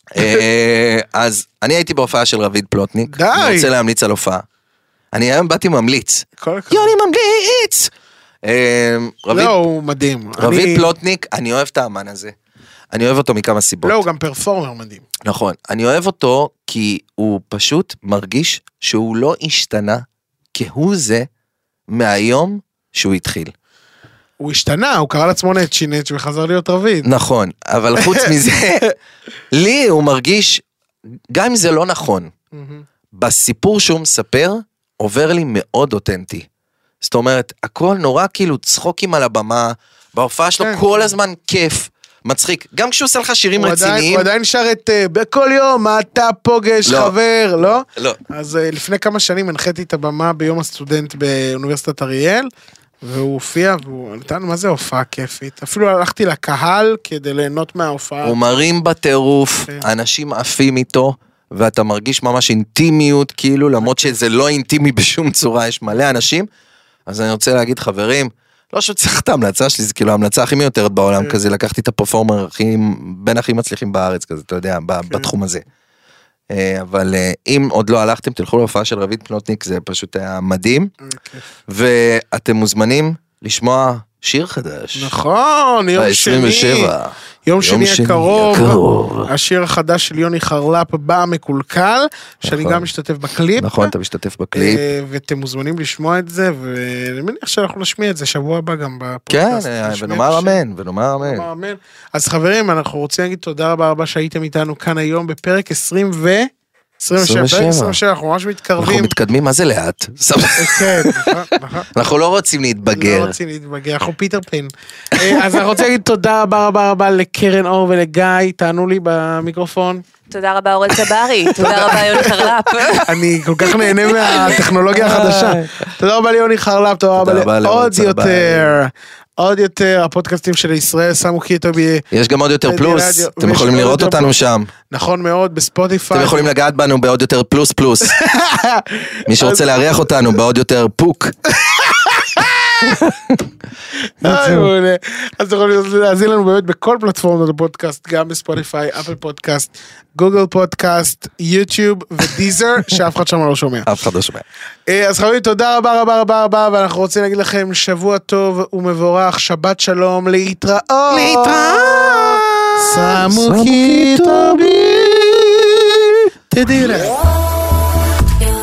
אה, אז אני הייתי בהופעה של רביד פלוטניק. די. אני רוצה להמליץ על הופעה. אני היום באתי ממליץ. כל הכבוד. יוני ממליץ! אה, רביד- לא, הוא מדהים. אני- רביד פלוטניק, אני אוהב את האמן הזה. אני אוהב אותו מכמה סיבות. לא, הוא גם פרפורמר מדהים. נכון. אני אוהב אותו כי הוא פשוט מרגיש שהוא לא השתנה כהוא זה מהיום שהוא התחיל. הוא השתנה, הוא קרא לעצמו נצ'י נצ'י וחזר להיות רביד. נכון, אבל חוץ מזה, לי הוא מרגיש, גם אם זה לא נכון, מהמם. בסיפור שהוא מספר, עובר לי מאוד אותנטי. זאת אומרת, הכל נורא כאילו צחוקים על הבמה, בהופעה שלו כן. כל הזמן כיף, מצחיק. גם כשהוא עושה לך שירים הוא עדיין- רציניים, הוא עדיין שר את אה, בכל יום, מה אתה פוגש לא. חבר, לא? לא, אז אה, לפני כמה שנים הנחיתי את הבמה ביום הסטודנט באוניברסיטת אריאל, והוא הופיע, והוא נתן, מה זה הופעה כיפית? אפילו הלכתי לקהל כדי ליהנות מההופעה. הוא מרים בטירוף, כן. אנשים עפים איתו, ואתה מרגיש ממש אינטימיות, כאילו, למרות שזה לא אינטימי בשום צורה, יש מלא אנשים. אז אני רוצה להגיד, חברים, לא שצריך את ההמלצה שלי, זה כאילו ההמלצה הכי מיותרת בעולם, כן. כזה לקחתי את הפרפורמר הכי, בין הכי מצליחים בארץ, כזה, אתה יודע, ב- כן. בתחום הזה. אה, אבל אה, אם עוד לא הלכתם, תלכו להופעה של רביד פלוטניק, זה פשוט היה מדהים, אה, ואתם מוזמנים לשמוע שיר חדש. נכון, יום שני. ב-27. יום שני הקרוב. הקרוב. השיר החדש של יוני חרלפ, בא המקולקל, שאני נכון. גם משתתף בקליפ. נכון, אתה משתתף בקליפ. אה, ואתם מוזמנים לשמוע את זה, ואני מניח שאנחנו נשמיע את זה שבוע הבא גם כן, בפודקאסט. אה, נשמיע את ונאמר השיר. אמן, ונאמר אמן. אמן. אז חברים, אנחנו רוצים להגיד תודה רבה רבה שהייתם איתנו כאן היום בפרק 20 ו... 27, פרק 27, אנחנו ממש אנחנו מתקרבים. מתקדמים, מה זה לאט? כן, נכון, נכון. אנחנו לא רוצים להתבגר. לא רוצים להתבגר, אנחנו פיטר פן. אה, אז אני רוצה להגיד תודה רבה רבה רבה לקרן אור ולגיא, תענו לי במיקרופון. תודה רבה אורן צברי, תודה רבה יוני חרלפ. אני כל כך נהנה מהטכנולוגיה החדשה. תודה רבה ליוני חרלפ, תודה תודה רבה רבה לאורן לעוד צברי. יותר. עוד יותר, הפודקאסטים של ישראל שמו קיטו ב... יש גם עוד יותר רדיו, פלוס, רדיו, אתם ויש יכולים עוד לראות יותר אותנו פלוס. שם. נכון מאוד, בספוטיפיי. אתם יכולים לגעת בנו בעוד יותר פלוס פלוס. מי שרוצה לארח אותנו בעוד יותר פוק. איי, אה, מעולה. אז אתם יכולים להאזין לנו באמת בכל פלטפורמות הפודקאסט, גם בספוטיפיי, אפל פודקאסט, גוגל פודקאסט, יוטיוב ודיזר, שאף אחד שם לא שומע. אף אחד לא שומע. אה, אז חברים, תודה רבה רבה רבה רבה, ואנחנו רוצים להגיד לכם שבוע טוב ומבורך, שבת שלום, להתראות. להתראות. שמו כיתו בי. תדעי לך.